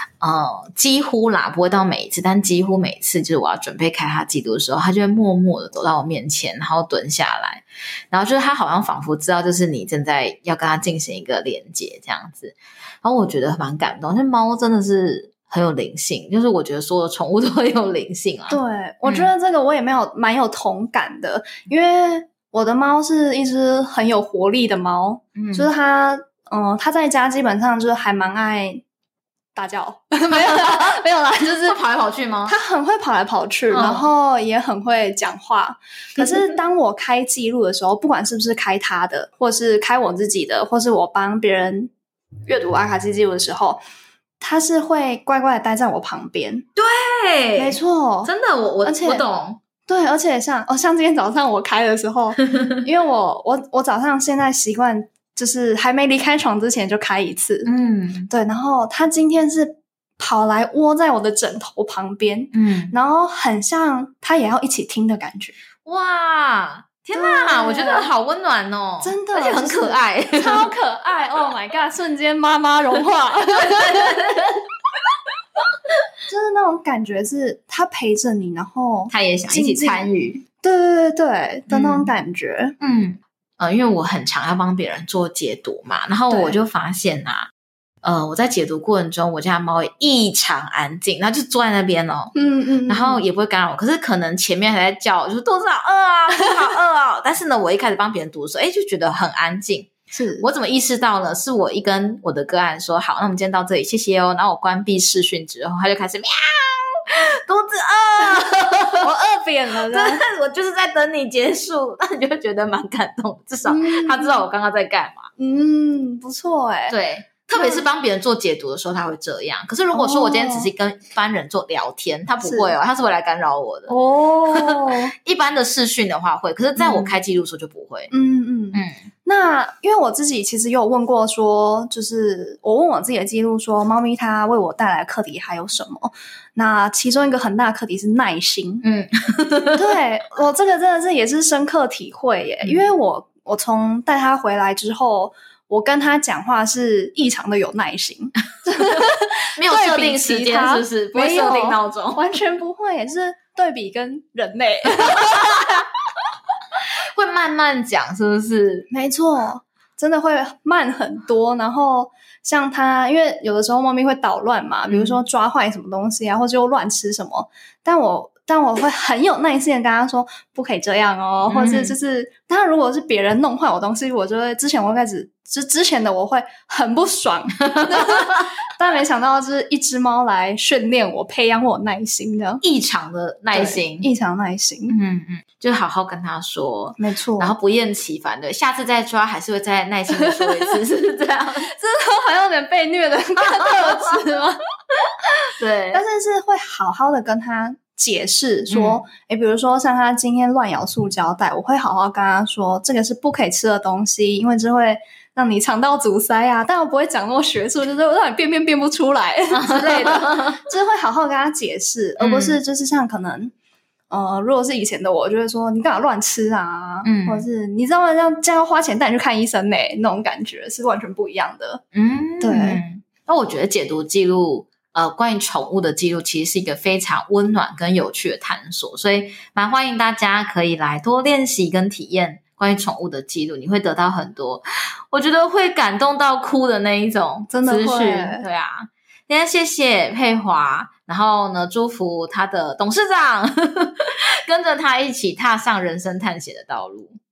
呃，几乎啦，不会到每一次，但几乎每一次，就是我要准备开它记录的时候，它就会默默的走到我面前，然后蹲下来，然后就是它好像仿佛知道，就是你正在要跟它进行一个连接这样子，然后我觉得蛮感动，因为猫真的是很有灵性，就是我觉得所有宠物都很有灵性啊，对，我觉得这个我也没有蛮有同感的，因为我的猫是一只很有活力的猫，嗯，就是它，嗯、它在家基本上就是还蛮爱大叫， 没有啦， 没有啦，就是会跑来跑去吗？它很会跑来跑去，嗯然后也很会讲 话。可是当我开记录的时候，不管是不是开它的，或是开我自己的，或是我帮别人阅读阿卡西记录的时候，它是会乖乖的待在我旁边。对没，错，真的，我我而且我懂，对，而且像哦，像今天早上我开的 时候，因为我我我早上现在习惯就是还没离开床之前就开一次，嗯对，然后它今天是跑来窝在我的枕头旁边，嗯。然后很像它也要一起听的感觉，哇，天哪！对我觉得好温暖哦，真的而且很可爱。超可爱！Oh my god，瞬间妈妈融化，就是那种感觉是它陪着你，然后他也想一起参与，对对对对的那嗯种感觉，嗯，呃，因为我很常要帮别人做解读嘛，然后对我就发现啊，呃，我在解读过程中，我家猫也异常安静，然后就坐在那边哦。嗯嗯，然后也不会干扰我，可是可能前面还在叫，我就说肚子好饿啊，肚子好饿啊。 但是呢，我一开始帮别人读的时候，哎，就觉得很安静，是我怎么意识到呢？是我一跟我的个案说好，那我们今天到这里，谢谢哦。然后我关闭视讯之后，他就开始喵，肚子饿，我饿扁了，真的， 我就是在等你结束。 那你就会觉得蛮感动，至少他知道我刚刚在干嘛。嗯，不错哎、对，特别是帮别人做解读的时候，他会这样。可是如果说我今天只是跟一般人做聊天，他不会哦，他是会来干扰我的。哦，一般的视讯的话会，可是在嗯我开记录的时候就不会。 嗯嗯嗯嗯。那因为我自己其实也有问过说，就是我问我自己的记录说，猫咪它为我带来的课题还有什么？那其中一个很大的课题是耐心。嗯 对我这个真的是也是深刻体会耶，嗯因为我我从带它回来之后。我跟它讲话是异常的有耐心，没有对设比定其时间，他是不是？不会没有设定闹钟。 完全不会，是对比跟 人类。会慢慢讲，是不是？没错，真的会慢很多。然后像它，因为有的时候猫咪会捣乱嘛，嗯比如说抓坏什么东西啊，或者又乱吃什么。但我但我会很有耐心的跟它说，不可以这样哦，嗯或者是就是，当然如果是别人弄坏我东西，我就会之前我会开始之之前的我会很 不爽。 但没想到就是一只猫来训练我，培养我耐心的异常的耐心，异常耐心。嗯嗯，就好好跟他说，没错，然后不厌其烦的，下次再抓还是会再耐心的说一次，是不是这 样？好像有点被虐的 特质吗？对，但是是会好好的跟他解释说，诶、比如说像他今天乱咬塑胶袋，我会好好跟他说，这个是不可以吃的东西，因为这会让你肠道阻塞啊。但我不会讲那么学术，就是让你便便便不出来 之类的，就是会好好跟他解释，而不是就是像可能。呃，如果是以前的我，就会说你干嘛乱吃啊，嗯或者是你知道吗？这样这样要花钱带你去看医生呢、那种感觉是完全不一样的。嗯，对。那我觉得解读记录，呃，关于宠物的记录，其实是一个非常温暖跟有趣的探索，所以蛮欢迎大家可以来多练习跟体验关于宠物的记录，你会得到很多，我觉得会感动到哭的那一种真的资会讯。对啊，今天谢谢佩华，然后呢，祝福他的董事长 跟着他一起踏上人生探险的道路。